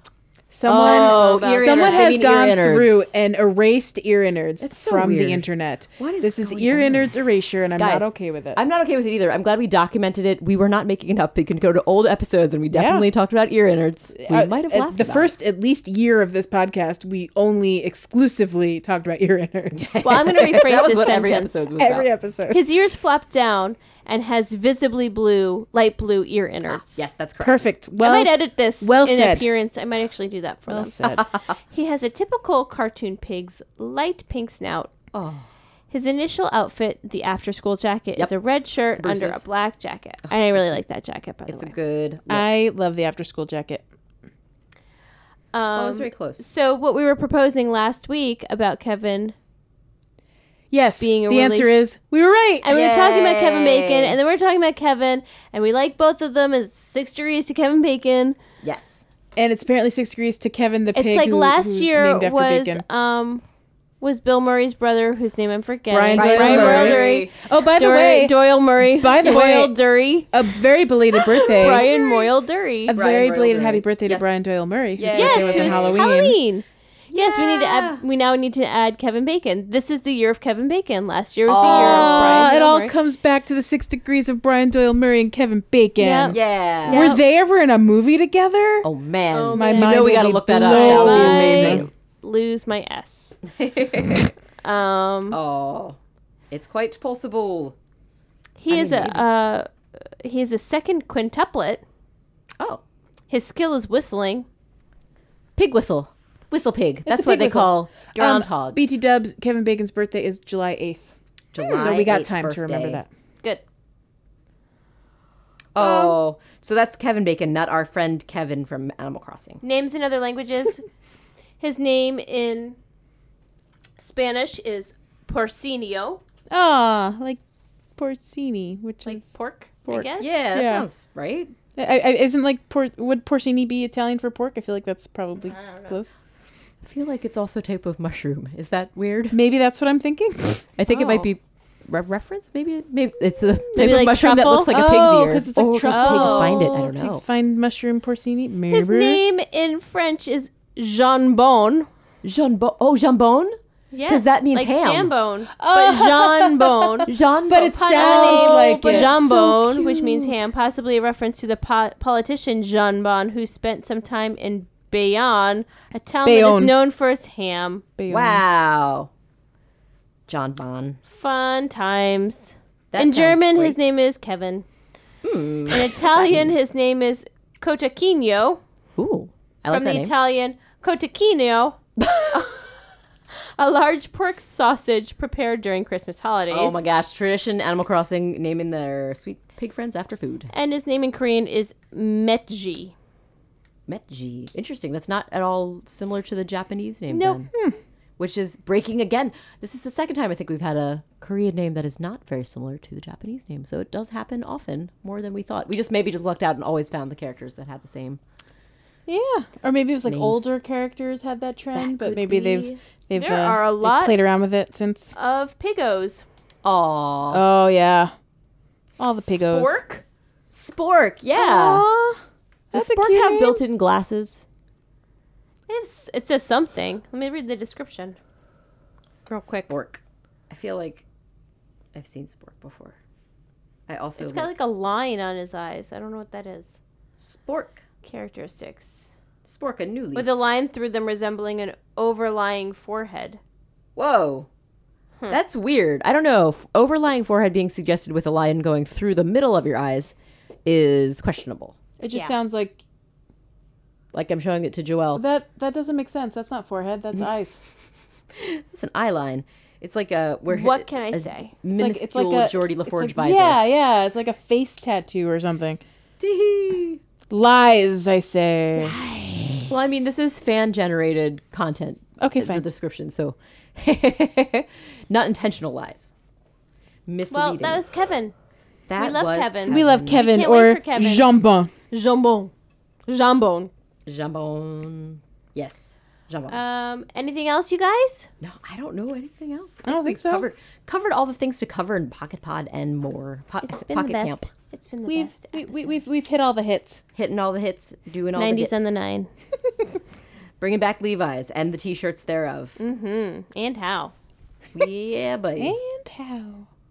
Someone, Oh, about ear someone innards. They has mean ear gone innards. through and erased ear innards That's so from weird. the internet. What is this is going ear on? innards erasure, and I'm Guys, not okay with it. I'm not okay with it either. I'm glad we documented it. We were not making it up. You can go to old episodes, and we definitely talked about ear innards. We Uh, might have at laughed. the about first, at least, year of this podcast, we only exclusively talked about ear innards Well, I'm going to it. rephrase that was this what sentence. every episode was every about. episode. His ears flop down and has visibly blue, light blue ear innards. Yes, that's correct. Perfect. Well, I might edit this well in said. appearance. I might actually do that for well them. said. He has a typical cartoon pig's light pink snout. His initial outfit, the after school jacket, Oh. Yep. is a red shirt under a Bruce's. black jacket. and I really like that jacket, by the It's a way. good. I love the after school jacket. um, I Oh, was very close. so, what we were proposing last week about Kevin, Yes. Being a the answer relation- is we were right. and we were talking about Kevin Bacon, and then we were talking about Kevin, and we like both of them, and it's six degrees to Kevin Bacon. Yes. and it's apparently six degrees to Kevin the It's pig. like who- last who's year named after was Bacon. um was Bill Murray's brother, whose name I'm forgetting. Brian Doyle Murray. Oh, by the Dory- way, Doyle Murray. By the Doyle way- Dury. a very belated birthday. Brian Moyle Dury. a very Doyle belated happy Murray. birthday to Yes. Brian Doyle Murray. whose Yes, birthday Yes, was it on was Halloween. Yes, we need to add. We now need to add Kevin Bacon. This is the year of Kevin Bacon. Last year was the year of Aw, Brian. it Doyle all Murray. comes back to the six degrees of Brian Doyle Murray and Kevin Bacon. Yep. Yeah. Were Yep. they ever in a movie together? Oh man. Oh, You My man. mind know we will got to be look that up. That would blown. be My amazing. lose my S. um, Oh, it's quite possible. he I is mean, a uh, he is a second quintuplet. Oh, His skill is whistling. pig whistle, whistle pig. That's a what pig they whistle. call Um, groundhogs. BT Dubs, Kevin Bacon's birthday is July 8th. July So we got 8th time to remember birthday. that. Good. Oh, so that's Kevin Bacon, not our friend Kevin from Animal Crossing. Names in other languages. His name in Spanish is Porcinio, Ah, like porcini, which like is pork, I Pork. guess. Yeah, that Yeah. sounds right. I, I, isn't like por- would porcini be Italian for pork? I feel like that's probably close. I feel like it's also a type of mushroom. Is that weird? Maybe that's what I'm thinking. I think it Oh. might be re- reference. Maybe maybe it's a type Maybe of like mushroom that truffle? looks like a pig's Oh, ear. 'cause it's like Or 'cause truffle. pigs find it. I don't Pigs know. find mushroom porcini. Maybe. His name in French is jambon. Jambon. Oh, jambon. Yes, 'Cause that means like Oh. ham. jambone, but jambone. Jambon. But it's Pun sounds name, like but it. jambone, So which means cute. ham, possibly a reference to the po- politician Jean Bon, who spent some time in Bayonne, a town that Bayonne. is known for its ham. Bayonne. wow. John Bon. Fun times. That in sounds German, his great. name is Kevin. Hmm. In Italian, his name is Cotechino. Ooh, I like From Oh, that the name. Italian Cotechino. A large pork sausage prepared during Christmas holidays. oh my gosh, tradition. Animal Crossing naming their sweet pig friends after food. And his name in Korean is Metji. Metji. Interesting. That's not at all similar to the Japanese name. No. then. Which is breaking again. This is the second time I think we've had a Korean name that is not very similar to the Japanese name. So it does happen often, more than we thought. We just maybe just lucked out and always found the characters that had the same. Yeah. Or maybe it was like Names. older characters had that trend, but could maybe be. they've they've, There uh, are a they've lot- played around with it since. Of pigos. Aw. Oh yeah. All the pigos. Pork? Spork, yeah. Aw, Does that's a Spork cute have name. built in glasses? They have s- It says something. Let me read the description. Real quick. Spork. I feel like I've seen Spork before. I also It's got like a line on his eyes. I don't know what that is. Spork. Characteristics. Spork, a new leaf. With a line through them resembling an overlying forehead. Whoa. Hmm. That's weird. I don't know. F- Overlying forehead being suggested with a line going through the middle of your eyes is questionable. It just Yeah. sounds like Like I'm showing it to Joelle. that. That doesn't make sense. That's not forehead. That's eyes. It's an eye line. It's like a where What can I a say? It's Minuscule like, it's like a Geordie LaForge it's like- visor. Yeah, yeah. It's like a face tattoo or something. Tee-hee. Lies, I say. Well, I mean, this is fan generated content. Okay, for fine. description, so not intentional lies. Well, Misleading. that was Kevin. That we love Kevin. We love Kevin can't wait or for Kevin. Jambon. Jambon. Jambon. Jambon. Yes. Jambon. Um, anything else, you guys? No, I don't know anything else. I don't think so. Covered, covered all the things to cover in Pocket Pod and more. Po- It's been Pocket the best. Camp. It's been the We've best. we, we, we've we've hit all the hits. Hitting all the hits, doing all the 90s hits. and the 9. Bringing back Levi's and the t shirts thereof. And how. Yeah, buddy. And how?